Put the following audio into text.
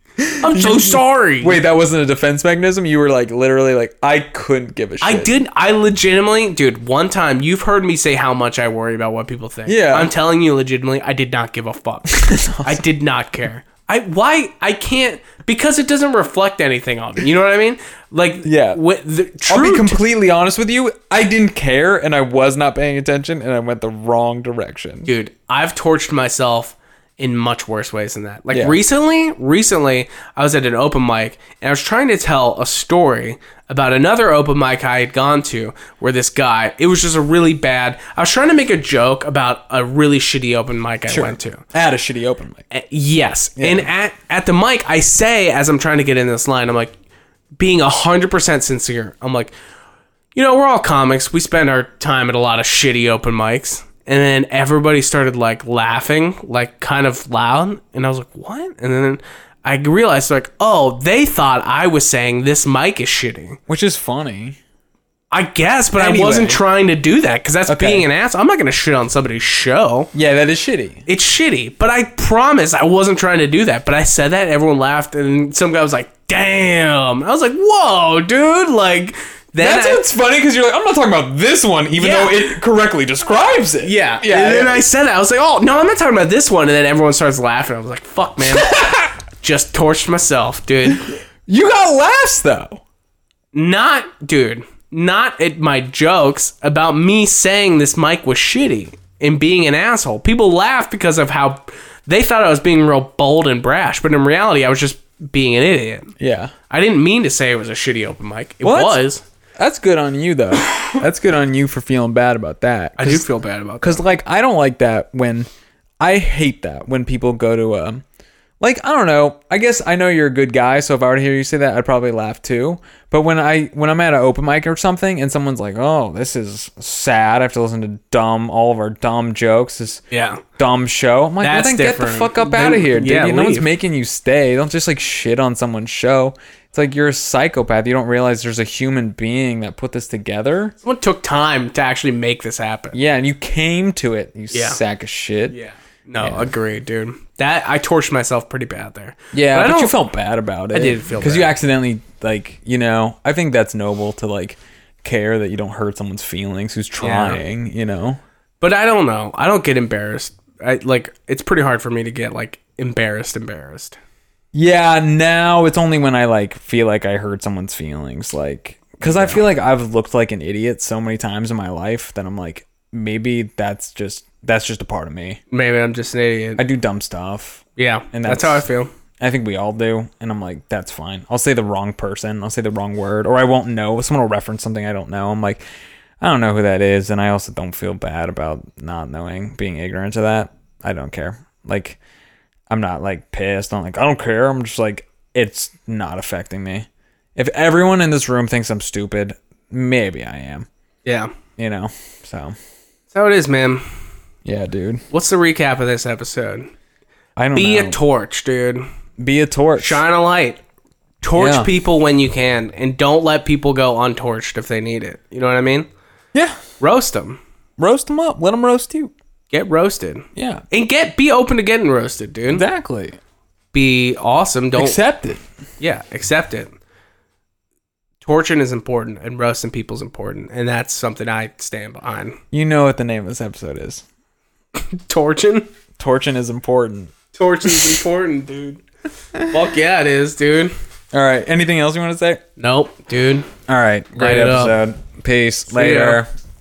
I'm so sorry. Wait, that wasn't a defense mechanism. You were like literally like I couldn't give a shit. I did. I legitimately, dude. One time, you've heard me say how much I worry about what people think. Yeah. I'm telling you, legitimately, I did not give a fuck. I did not care. I why I can't because it doesn't reflect anything on me. You know what I mean? Like Yeah. wh- the I'll true be completely honest with you. I didn't care, and I was not paying attention, and I went the wrong direction. dude i've tortured myself in much worse ways than that like Yeah. recently recently i was at an open mic and i was trying to tell a story about another open mic i had gone to where this guy it was just a really bad i was trying to make a joke about a really shitty open mic i went to At a shitty open mic. Uh, yes and at, at the mic i say as i'm trying to get in this line i'm like being 100% sincere i'm like you know, we're all comics. We spend our time at a lot of shitty open mics. And then everybody started like laughing, like kind of loud. And I was like, what? And then I realized, like, oh, they thought I was saying this mic is shitty. Which is funny. I guess, but Anyway. I wasn't trying to do that because that's Okay. being an ass. I'm not going to shit on somebody's show. Yeah, that is shitty. It's shitty, but I promise I wasn't trying to do that. But I said that, everyone laughed, and some guy was like, damn. I was like, whoa, dude. Like, then That's I- what's funny because you're like, I'm not talking about this one, even Yeah. though it correctly describes it. Yeah. yeah. And then yeah. I said that. I was like, oh, no, I'm not talking about this one. And then everyone starts laughing. I was like, fuck, man. Just torched myself, dude. you got laughs though. Not, dude, not at my jokes about me saying this mic was shitty and being an asshole. People laughed because of how they thought I was being real bold and brash. But in reality, I was just being an idiot. Yeah, I didn't mean to say it was a shitty open mic. It Well, that's- was. that's good on you though. that's good on you for feeling bad about that. I do feel bad about that. because like I don't like that when I hate that when people go to um like I don't know I guess I know you're a good guy so if I were to hear you say that I'd probably laugh too but when I when I'm at an open mic or something and someone's like oh this is sad I have to listen to dumb all of our dumb jokes this Yeah. dumb show I'm like well, That's then get the different. fuck up Then- out of here dude yeah, You- no one's leave. making you stay don't just like shit on someone's show it's like you're a psychopath you don't realize there's a human being that put this together Someone took time to actually make this happen. yeah and you came to it you Yeah. sack of shit Yeah. No, agreed, dude. That I torched myself pretty bad there. Yeah, But but, I don't. you felt bad about it. I did feel because you bad. accidentally like you know. I think that's noble to like care that you don't hurt someone's feelings who's trying. You know. but I don't know. I don't get embarrassed. I like. It's pretty hard for me to get like embarrassed, embarrassed. Yeah. Now it's only when I like feel like I hurt someone's feelings, like because I feel like I've looked like an idiot so many times in my life that I'm like maybe that's just that's just a part of me. Maybe I'm just an idiot. I do dumb stuff. yeah, and and that's, that's- how I feel. I think we all do. And I'm like, that's fine. I'll say the wrong person. I'll say the wrong word, or I won't know. Someone will reference something I don't know. I'm like, I don't know who that is. And I also don't feel bad about not knowing, being ignorant to that. I don't care. Like, I'm not like pissed. I'm like, I don't care. I'm just like, it's not affecting me. If everyone in this room thinks I'm stupid, maybe I am, Yeah, you know? So, that's how it is, man. yeah, dude. What's the recap of this episode? I don't Be know. a torch, dude. be a torch. Shine a light. Torch Yeah. people when you can, and don't let people go untorched if they need it. You know what I mean? Yeah. Roast them. Roast them up. Let them roast you. Get roasted, Yeah. and get be open to getting roasted, dude. Exactly. be awesome. Don't Accept it. Yeah, accept it. Torching is important and roasting people is important, and that's something I stand behind. You know what the name of this episode is. Torching? Torching is important. Torching is important, dude. Fuck yeah, it is, dude. All right. Anything else you want to say? Nope, dude. All right. Great it up. episode. Peace. ya. Later.